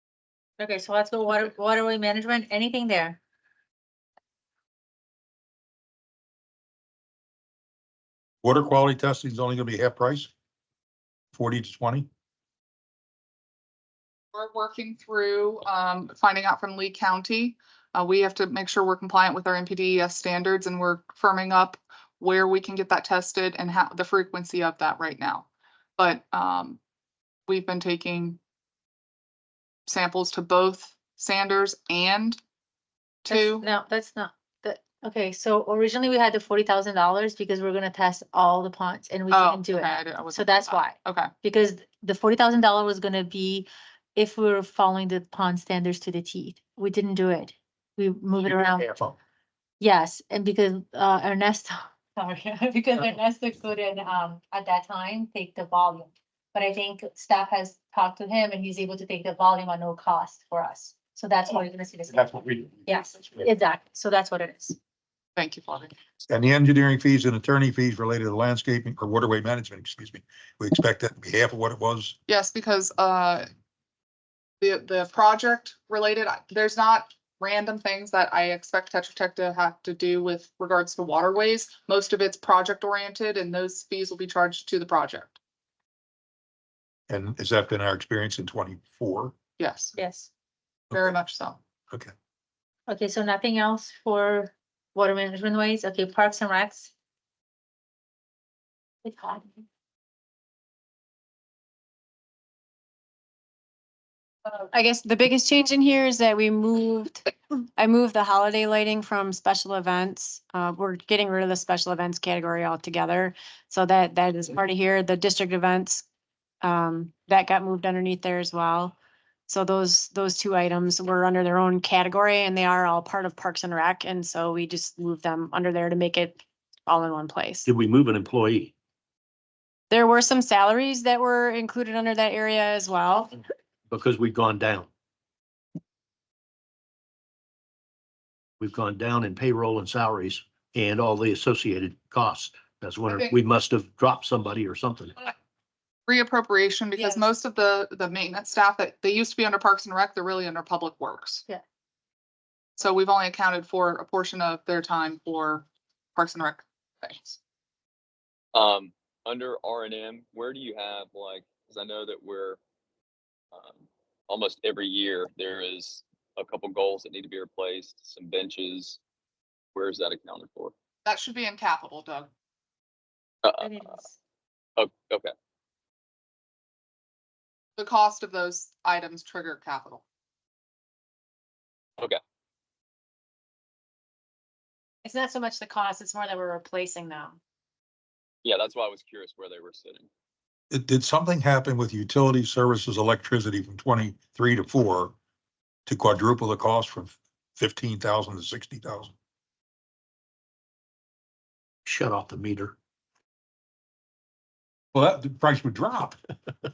Okay, so let's go water, waterway management, anything there? Water quality testing is only gonna be half price? Forty to twenty? We're working through um, finding out from Lee County. Uh, We have to make sure we're compliant with our NPDES E standards and we're firming up where we can get that tested and how, the frequency of that right now. But um, we've been taking samples to both Sanders and That's- to, No, that's not, that, okay, so originally we had the forty thousand dollars because we're gonna test all the ponds and we oh, didn't do okay, I it. did- I wasn't So aware that's of that. why, Okay, because the forty thousand dollar was gonna be if we were following the pond standards to the teeth. We didn't do it. We move it around. Half of. Yes, and because uh Ernesto, sorry, because No. Ernesto couldn't um at that time take the volume. But I think staff has talked to him and he's able to take the volume at no cost for us. So that's why you're gonna see this. That's what we. do. Yes, exactly. So that's what it is. thank you, Flavia. And the engineering fees and attorney fees related to landscaping or waterway management, excuse me. We expect that to be half of what it was. Yes, because uh, the, the project related, I- there's not random things that I expect Tetra Tech to have to do with regards to waterways. Most of it's project oriented and those fees will be charged to the project. And has that been our experience in twenty-four? Yes, Yes. very much so. Okay, so nothing else for water management ways? Okay, parks and recs? It's hot. Uh, I guess the biggest change in here is that we moved, I moved the holiday lighting from special events. Uh, we're getting rid of the special events category altogether. So that, that is part of here, the district events. Um, that got moved underneath there as well. So those, those two items were under their own category and they are all part of Parks and Rec. And so we just moved them under there to make it all in one place. Did we move an employee? There were some salaries that were included under that area as well. Because we've gone down. We've gone down in payroll and salaries and all the associated costs. That's when Okay. we must have dropped somebody or something. Reappropriation because Yes. most of the, the maintenance staff that they used to be under Parks and Rec, they're really under Public Works. Yeah. So we've only accounted for a portion of their time for Parks and Rec things. Um, under R and M, where do you have like, cause I know that we're, um, almost every year, there is a couple goals that need to be replaced, some benches. Where is that accounted for? That should be in capital, Doug. Uh, It is. oh, okay, The cost of those items trigger capital. It's not so much the cost, it's more that we're replacing them. yeah, that's why I was curious where they were sitting. Did, did something happen with utility services electricity from twenty-three to four to quadruple the cost from fifteen thousand to sixty thousand? Shut off the meter. Well, that, the price would drop.